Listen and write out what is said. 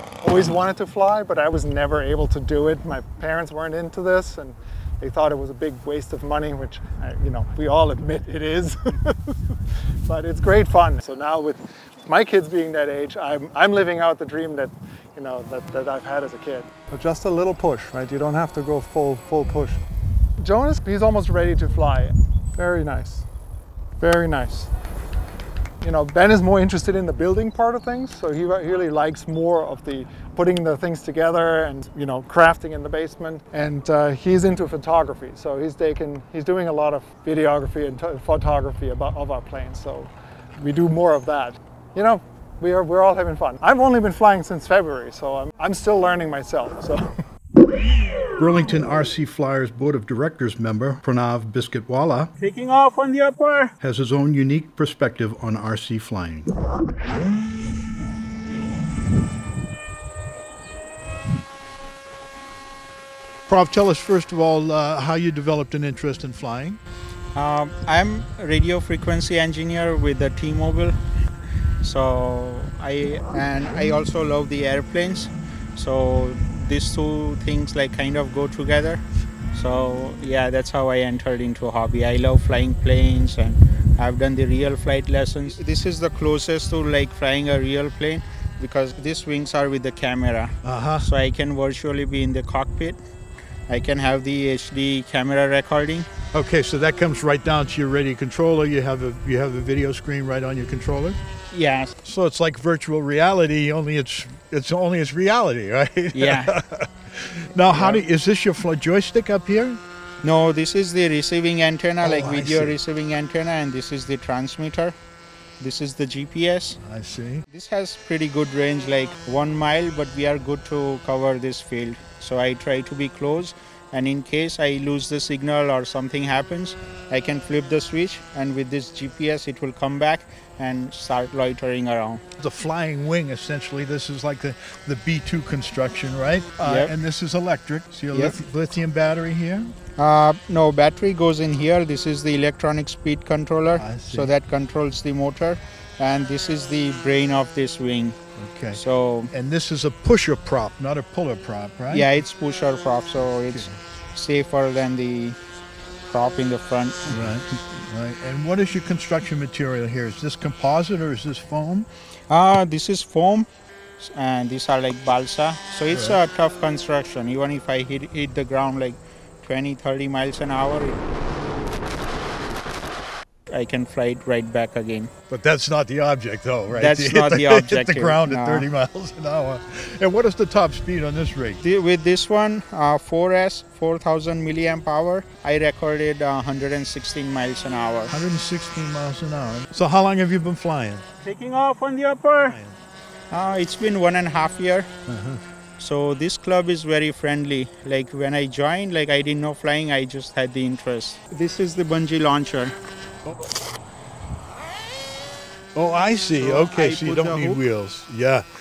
Always wanted to fly, but I was never able to do it. My parents weren't into this and they thought it was a big waste of money, which, you know, we all admit it is. but it's great fun. So now with my kids being that age, I'm, I'm living out the dream that, you know, that, that I've had as a kid. But just a little push, right? You don't have to go full, full push. Jonas, he's almost ready to fly. Very nice. Very nice. You know, Ben is more interested in the building part of things, so he really likes more of the putting the things together and you know crafting in the basement. And uh, he's into photography, so he's taking he's doing a lot of videography and photography about of our planes. So we do more of that. You know, we are we're all having fun. I've only been flying since February, so I'm I'm still learning myself. So. Burlington RC Flyers Board of Directors member Pranav Biscuitwala taking off on the upper has his own unique perspective on RC flying. Prof, tell us first of all uh, how you developed an interest in flying. Um, I'm a radio frequency engineer with the T-Mobile, so I and I also love the airplanes. So these two things like kind of go together. So yeah, that's how I entered into a hobby. I love flying planes and I've done the real flight lessons. This is the closest to like flying a real plane because these wings are with the camera. Uh-huh. So I can virtually be in the cockpit. I can have the HD camera recording. Okay, so that comes right down to your radio controller. You have a you have a video screen right on your controller. Yes. So it's like virtual reality, only it's it's only it's reality, right? Yeah. now, how do is this your joystick up here? No, this is the receiving antenna, oh, like video receiving antenna, and this is the transmitter. This is the GPS. I see. This has pretty good range, like one mile, but we are good to cover this field. So I try to be close and in case I lose the signal or something happens I can flip the switch and with this GPS it will come back and start loitering around. The flying wing essentially this is like the, the B2 construction right? Uh, yep. And this is electric so your yep. lithium battery here? Uh, no battery goes in here this is the electronic speed controller so that controls the motor and this is the brain of this wing. Okay. So and this is a pusher prop, not a puller prop, right? Yeah, it's pusher prop, so it's okay. safer than the in the front. Right. Right. And what is your construction material here? Is this composite or is this foam? Uh, this is foam and these are like balsa. So it's a tough construction. Even if I hit, hit the ground like 20, 30 miles an hour, I can fly it right back again. But that's not the object, though, right? That's not the hit object the here, ground no. at 30 miles an hour. And what is the top speed on this rig? The- With this one, uh, 4S, 4000 milliamp hour, I recorded uh, 116 miles an hour. 116 miles an hour. So how long have you been flying? Taking off on the upper. Uh, it's been one and a half year. So this club is very friendly. Like when I joined, like I didn't know flying, I just had the interest. This is the bungee launcher. Oh, I see. So okay, I so you don't need hook- wheels. Yeah.